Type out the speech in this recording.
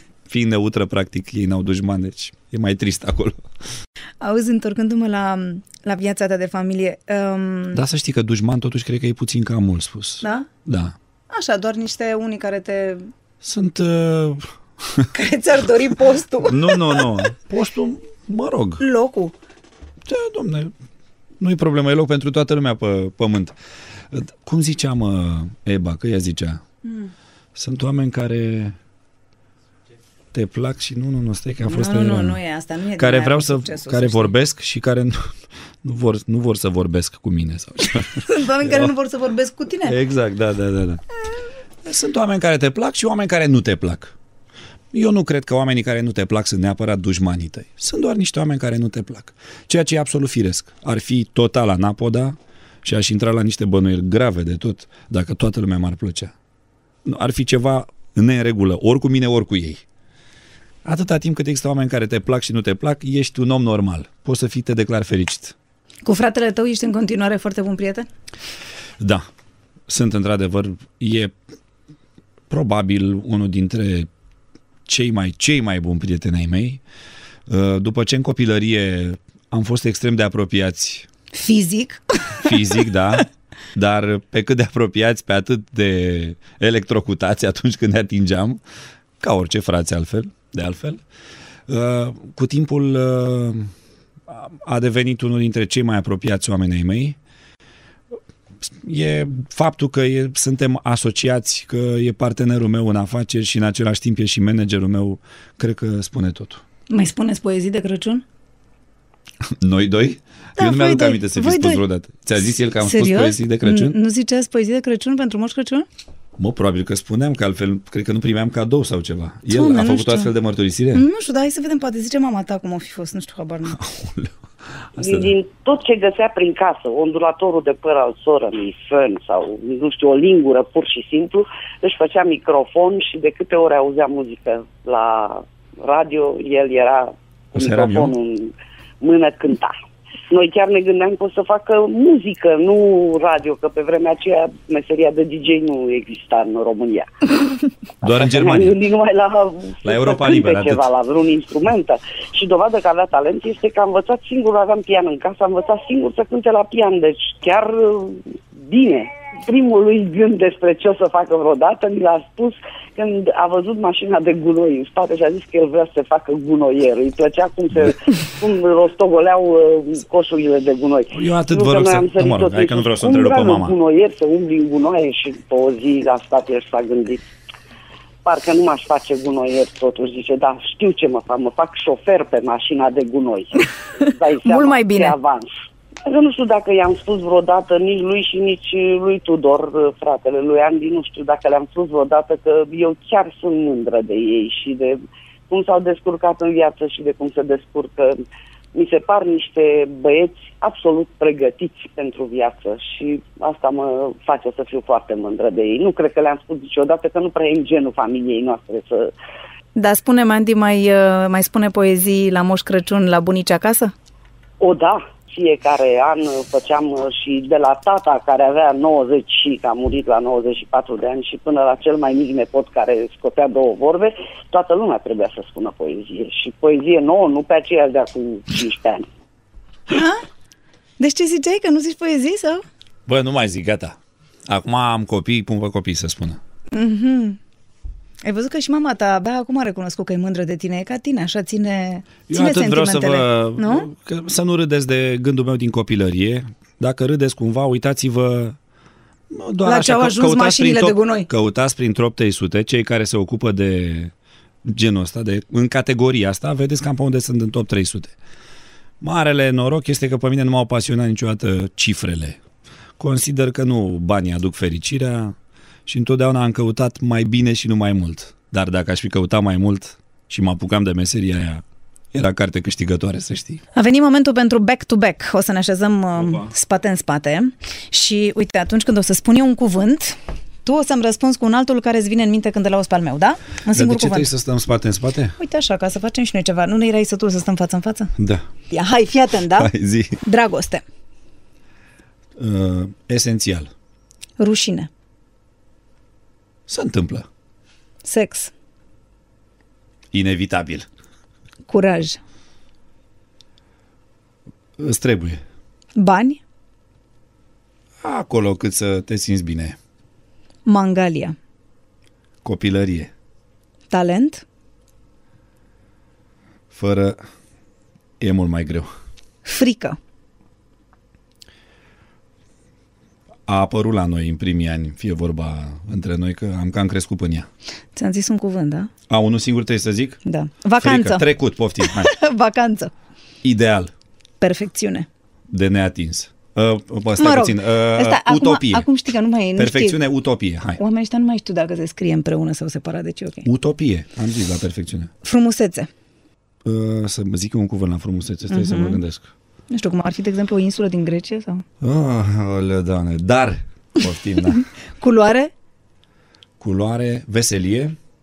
fiind neutră, practic, ei n-au dușmani, deci e mai trist acolo. Mm. Auzi, întorcându-mă la, la viața ta de familie, um, Dar să știi că dușman totuși cred că e puțin cam mult spus. da? Da. Așa, doar niște unii care te Sunt... Uh... care ți-ar dori postul, nu, nu, nu. Postul, mă rog, locul. Da, domne, nu e problemă, e loc pentru toată lumea pe pământ. Cum zicea, mă, Eba, că ea zicea? Mm. Sunt oameni care te plac și nu, nu, nu, stai că a fost nu, nu, aia. nu, nu e asta, nu e Care din vreau aia să, cu succesul, care știi. vorbesc și care nu, nu, vor, nu vor să vorbesc cu mine. Sau ceva. Sunt oameni care nu vor să vorbesc cu tine. exact, da, da, da, da. Sunt oameni care te plac și oameni care nu te plac. Eu nu cred că oamenii care nu te plac sunt neapărat dușmanii tăi. Sunt doar niște oameni care nu te plac. Ceea ce e absolut firesc. Ar fi total anapoda și aș intra la niște bănuieli grave de tot dacă toată lumea m-ar plăcea. Nu, Ar fi ceva în regulă, ori cu mine, ori cu ei. Atâta timp cât există oameni care te plac și nu te plac, ești un om normal. Poți să fii, te declar fericit. Cu fratele tău ești în continuare foarte bun prieten? Da, sunt într-adevăr, e probabil unul dintre cei mai, cei mai buni prieteni ai mei. Uh, După ce în copilărie am fost extrem de apropiați Fizic? fizic, da, dar pe cât de apropiați, pe atât de electrocutați atunci când ne atingeam, ca orice frați altfel, de altfel, Uh, cu timpul uh, a- a devenit unul dintre cei mai apropiați oameni ai mei. E faptul că e, suntem asociați, că e partenerul meu în afaceri și în același timp e și managerul meu, cred că spune totul. Mai spuneți poezii de Crăciun? Noi doi? Da, Eu nu mi-aduc voi aminte doi, să fi voi spus doi. vreodată. Ți-a zis el că am Serios? Mm, spus poezii de Crăciun? N- Nu ziceați poezii de Crăciun pentru Moș Crăciun? Mă, probabil că spuneam că altfel, cred că nu primeam cadou sau ceva. El Doamne, a nu făcut știu. Mm. o astfel de mărturisire? Nu știu, dar hai să vedem, poate zice mama ta cum a fi fost, nu știu, habar nu. Asta da. Din tot ce găsea prin casă, ondulatorul de păr al sorămii, fân sau, nu știu, o lingură pur și simplu, își făcea microfon și de câte ori auzea muzică la radio, el era cu Asta eram microfonul în mână cânta. Noi chiar ne gândeam că o să facă muzică, nu radio, că pe vremea aceea meseria de DJ nu exista în România. Doar în Ne-am Germania. gândit numai la, La să Europa cânte Liberă, ceva, atât. la vreun instrument. Și dovadă că avea talent este că a învățat singur, aveam pian în casă, a învățat singur să cânte la pian, deci chiar uh, bine. Primul lui gând despre ce o să facă vreodată mi l-a spus când a văzut mașina de gunoi în spate și a zis că el vrea să se facă gunoier. Îi plăcea cum se Da. cum rostogoleau uh, coșurile de gunoi. Eu atât Nu vă că rog noi să- am nu, mă rog, sărit tot hai că nu vreau să timpul, întrerup pe "Cum vreau mama." în gunoier, să umbli în gunoaie și pe o zi a stat el și s-a gândit parcă nu m-aș face gunoier totuși, zice, dar știu ce mă fac, mă fac șofer pe mașina de gunoi. Îți Dai seama, Mult mai bine. ce avans. Că nu știu dacă i-am spus vreodată nici lui și nici uh, lui Tudor, fratele lui Andy, nu știu dacă le-am spus vreodată că eu chiar sunt mândră de ei și de cum s-au descurcat în viață și de cum se descurcă. Mi se par niște băieți absolut pregătiți pentru viață și asta mă face să fiu foarte mândră de ei. Nu cred că le-am spus niciodată că nu prea e în genul familiei noastre să... Dar spune, Andy, mai, uh, mai spune poezii la Moș Crăciun la bunici acasă? O, da, fiecare an făceam uh, și de la tata care avea 90 și că a murit la 94 de ani și până la cel mai mic nepot care scotea două vorbe, toată lumea trebuia să spună poezie. Și poezie nouă, nu pe aceea de acum 15 ani. Deci ce ziceai? Că nu zici poezii sau? Bă, nu mai zic, gata. Acum am copii, pun pe copii să spună. Ai văzut că și mama ta abia acum a recunoscut că e mândră de tine, e ca tine, așa ține, Eu ține atât vreau să sentimentele. vă... Nu? Că, să nu râdeți de gândul meu din copilărie. Dacă râdeți cumva, uitați-vă nu doar La așa, ce au că- ajuns căutați mașinile prin de gunoi. Căutați prin top 300 cei care se ocupă de genul ăsta, de, în categoria asta, vedeți cam pe unde sunt în top 300. Marele noroc este că pe mine nu m-au pasionat niciodată cifrele. Consider că nu banii aduc fericirea și întotdeauna am căutat mai bine și nu mai mult. Dar dacă aș fi căutat mai mult și mă apucam de meseria aia, era carte câștigătoare, să știi. A venit momentul pentru back-to-back. O să ne așezăm Opa. spate în spate și, uite, atunci când o să spun eu un cuvânt, tu o să-mi răspunzi cu un altul care îți vine în minte când îl auzi pe al meu, da? Un Dar de singur ce trebuie cuvânt. să stăm spate în spate? Uite așa, ca să facem și noi ceva. Nu ne erai sătul să stăm față în față? Da. Ia, hai, fii atent, da? Hai, zi. Dragoste, Uh, esențial. rușine, Se întâmplă. sex, Inevitabil. curaj, Îți trebuie. bani, Acolo cât să te simți bine. mangalia, Copilărie. talent, Fără e mult mai greu. frică, A apărut la noi în primii ani, fie vorba între noi, că am cam crescut în ea. Ți-am zis un cuvânt, da? A, unul singur trebuie să zic? Da. Frică. Vacanță. Trecut, poftim. Hai. Vacanță. Ideal Perfecțiune. de neatins. Uh, bă, stai mă rog, puțin. Uh, asta, utopie. Acum, acum știi că nu mai nu Perfecțiune, utopie. Hai. Știi, oamenii ăștia nu mai știu dacă se scrie împreună sau separat, deci e ok. Utopie. Am zis la perfecțiune. Frumusețe. Uh, să zic eu un cuvânt la frumusețe, stai uh-huh. Mhm. să mă gândesc. Nu știu cum ar fi, de exemplu, o insulă din Grecia sau... Oh, doamne, dar, poftim, da. Culoare, Culoare, veselie,